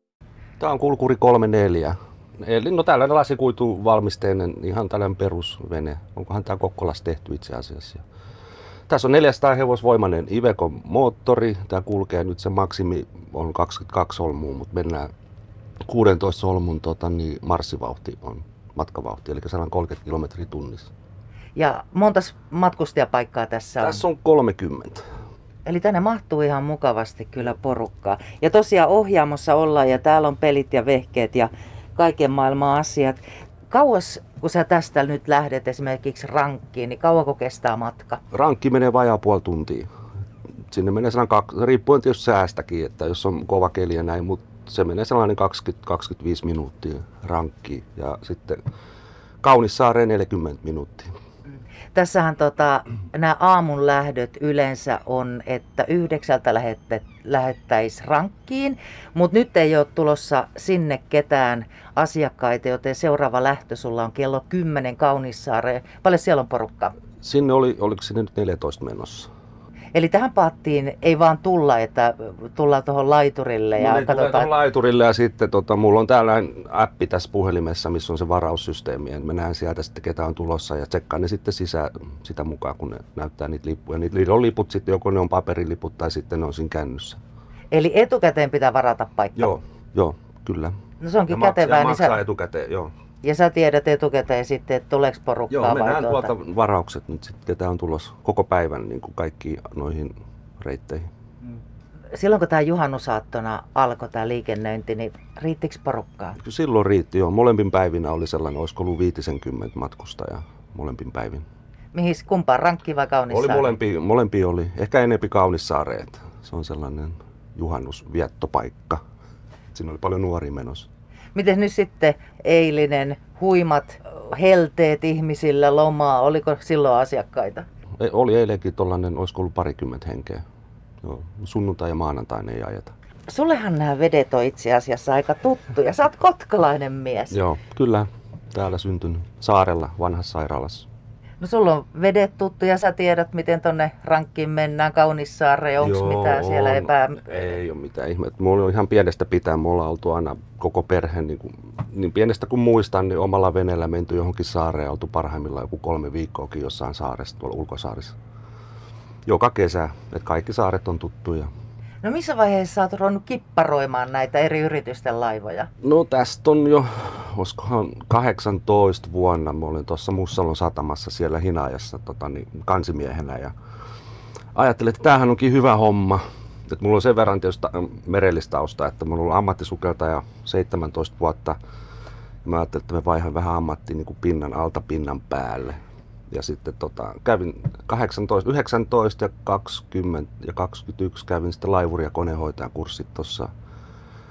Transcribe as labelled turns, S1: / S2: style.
S1: Tämä on kulkuri 34. Eli no tällainen lasikuitu valmisteinen, ihan tällainen perusvene. Onkohan tämä Kokkolassa tehty itse asiassa. Tässä on 400 hevosvoimainen Iveco moottori. Tämä kulkee nyt se maksimi on 22 solmua, mutta mennään 16 solmun tota, niin marssivauhti on matkavauhti, eli 130 kilometriä tunnissa.
S2: Ja montas matkustajapaikkaa tässä on?
S1: Tässä on 30.
S2: Eli tänne mahtuu ihan mukavasti kyllä porukkaa. Ja tosiaan ohjaamossa ollaan ja täällä on pelit ja vehkeet ja kaiken maailman asiat. Kauas, kun sä tästä nyt lähdet esimerkiksi rankkiin, niin kauanko kestää matka?
S1: Rankki menee vajaa puoli tuntia. Sinne menee sellainen kaksi, riippuen tietysti säästäkin, että jos on kova keli ja näin, mutta se menee sellainen 20-25 minuuttia rankki ja sitten Kaunissaareen 40 minuuttia.
S2: Tässähän tota, nämä aamun lähdöt yleensä on, että yhdeksältä lähette, lähettäisiin rankkiin, mutta nyt ei ole tulossa sinne ketään asiakkaita, joten seuraava lähtö sulla on kello 10 Kaunissaareen. Paljon siellä on porukkaa?
S1: Sinne oli, oliko sinne nyt 14 menossa?
S2: Eli tähän paattiin ei vaan tulla, että tullaan tuohon laiturille ja
S1: no, niin,
S2: katsotaan.
S1: laiturille ja sitten tota, mulla on tällainen appi tässä puhelimessa, missä on se varaussysteemi. Ja mä näen sieltä sitten ketä on tulossa ja tsekkaan ne sitten sisään sitä mukaan, kun ne näyttää niitä lippuja. Niitä on liput sitten, joko ne on paperiliput tai sitten ne on siinä kännyssä.
S2: Eli etukäteen pitää varata paikka?
S1: Joo, joo, kyllä.
S2: No se onkin
S1: ja
S2: kätevää.
S1: Ja
S2: niin
S1: maksaa
S2: sä...
S1: etukäteen, joo.
S2: Ja sä tiedät etukäteen sitten, että tuleeko porukkaa
S1: Joo, me
S2: vai
S1: näen
S2: tuota...
S1: tuolta varaukset nyt sitten, ketä on tulossa koko päivän niin kuin kaikki noihin reitteihin.
S2: Silloin kun tämä juhannusaattona alkoi tämä liikennöinti, niin riittikö porukkaa?
S1: Kyllä Silloin riitti jo. Molempin päivinä oli sellainen, olisiko ollut 50 matkustajaa molempin päivin.
S2: Mihin kumpaan, Rankki vai Kaunissaari?
S1: Oli molempi, molempi oli. Ehkä enempi Kaunissaareet. Se on sellainen juhannusviettopaikka. Siinä oli paljon nuoria menossa.
S2: Miten nyt sitten eilinen huimat helteet ihmisillä lomaa, oliko silloin asiakkaita?
S1: Ei, Oli eilenkin tuollainen, olisiko ollut parikymmentä henkeä. Joo, sunnuntai ja maanantai ei ajeta.
S2: Sullehan nämä vedet on itse asiassa aika tuttuja. Sä oot kotkalainen mies.
S1: Joo, kyllä. Täällä syntynyt saarella, vanhassa sairaalassa.
S2: No sulla on vedet tuttuja, sä tiedät miten tonne rankkiin mennään Kaunissaareen, onko mitään siellä epä...
S1: Ei ole mitään ihmettä. Mulla on ihan pienestä pitää, me ollaan oltu aina koko perhe, niin, kuin, niin pienestä kuin muistan, niin omalla veneellä menty johonkin saareen ja oltu parhaimmillaan joku kolme viikkoakin jossain saaressa, tuolla ulkosaarissa. Joka kesä, että kaikki saaret on tuttuja.
S2: No missä vaiheessa sä oot ruvennut kipparoimaan näitä eri yritysten laivoja?
S1: No tästä on jo, olisikohan 18 vuonna, mä olin tuossa Mussalon satamassa siellä Hinaajassa tota, niin, kansimiehenä ja ajattelin, että tämähän onkin hyvä homma. Et mulla on sen verran tietysti merellistausta, että mulla on ollut ammattisukeltaja 17 vuotta. Mä ajattelin, että mä vaihan vähän ammattiin niin kuin pinnan alta pinnan päälle. Ja sitten tota, kävin 18, 19 ja 20 ja 21 kävin sitten laivuri- ja konehoitajan kurssit tuossa